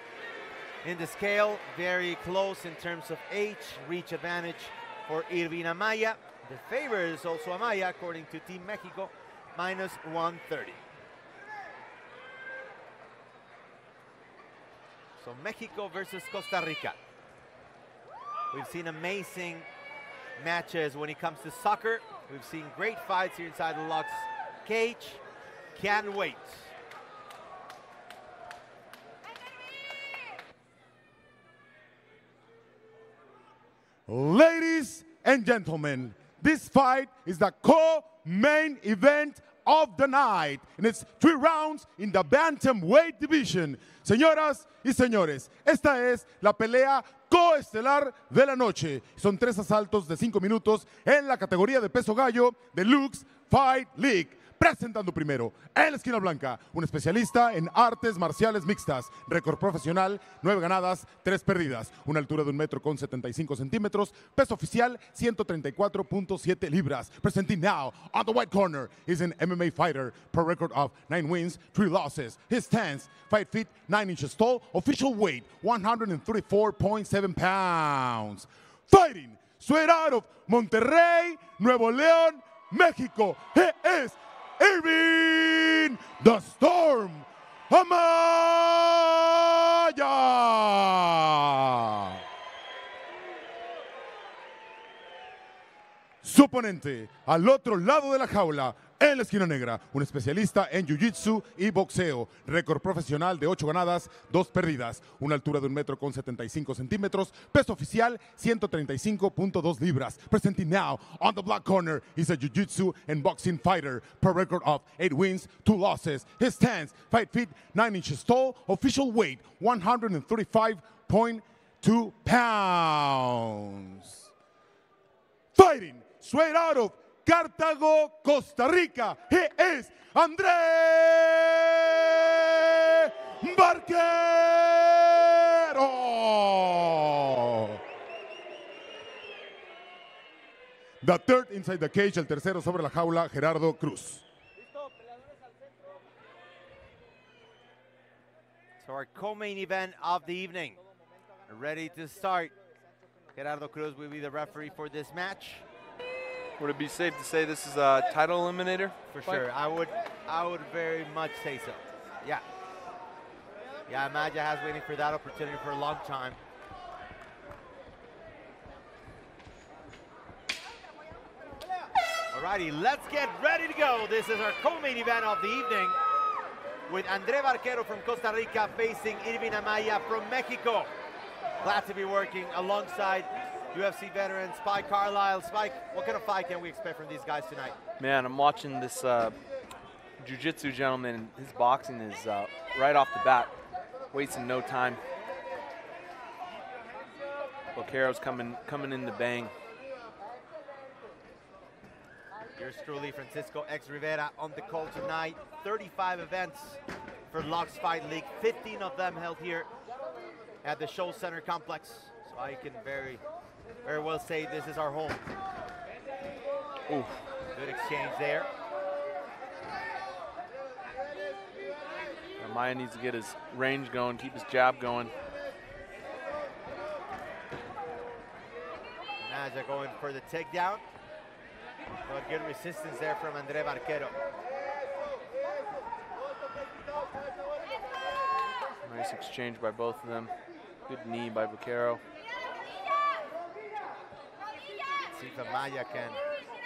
in the scale. Very close in terms of age, reach advantage for Irvin Amaya. The favorite is also Amaya, according to Team Mexico, minus 130. So Mexico versus Costa Rica. We've seen amazing matches when it comes to soccer. We've seen great fights here inside the Lux cage. Can't wait. Ladies and gentlemen, this fight is the co-main event of the night. And it's three rounds in the bantamweight division. Señoras y señores, esta es la pelea coestelar de la noche. Son tres asaltos de cinco minutos en la categoría de peso gallo de Lux Fight League. Presentando primero, en la esquina blanca, un especialista en artes marciales mixtas, récord profesional, nueve ganadas, tres perdidas, una altura de un metro con 75 centímetros, peso oficial 134.7 libras. Presenting now, on the white corner, is an MMA fighter, pro record of nine wins, three losses. His stance, five feet, nine inches tall, official weight 134.7 pounds. Fighting straight out of Monterrey, Nuevo León, México. Irving the Storm Amaya. Su oponente al otro lado de la jaula, en la esquina negra, un especialista en jiu-jitsu y boxeo, récord profesional de 8 ganadas, 2 perdidas, una altura de un metro con 75 centímetros, peso oficial 135.2 libras. Presenting now on the black corner is a jiu-jitsu and boxing fighter, per record of 8 wins, 2 losses. His stance, 5 feet 9 inches tall, official weight 135.2 pounds. Fighting straight out of Cartago, Costa Rica. He is André Barquero. The third inside the cage, el tercero sobre la jaula, Gerardo Cruz. So our co-main event of the evening, ready to start. Gerardo Cruz will be the referee for this match. Would it be safe to say this is a title eliminator? For fight? sure, I would, I would very much say so. Yeah, yeah. Amaya has been waiting for that opportunity for a long time. Alrighty, let's get ready to go. This is our co-main event of the evening with Andre Barquero from Costa Rica facing Irvin Amaya from Mexico. Glad to be working alongside UFC veteran Spike Carlisle. Spike, what kind of fight can we expect from these guys tonight? Man, I'm watching this uh, jiu-jitsu gentleman. His boxing is uh, right off the bat, wasting no time. Barquero's coming coming in the bang. Yours truly, Francisco X Rivera, on the call tonight. 35 events for Lux Fight League, 15 of them held here at the Show Center complex. So I can very, very well say this is our home. Ooh, Good exchange there. Maya needs to get his range going, keep his jab going. Naja going for the takedown. But good resistance there from Andre Barquero. Nice exchange by both of them. Good knee by Barquero. See if Amaya can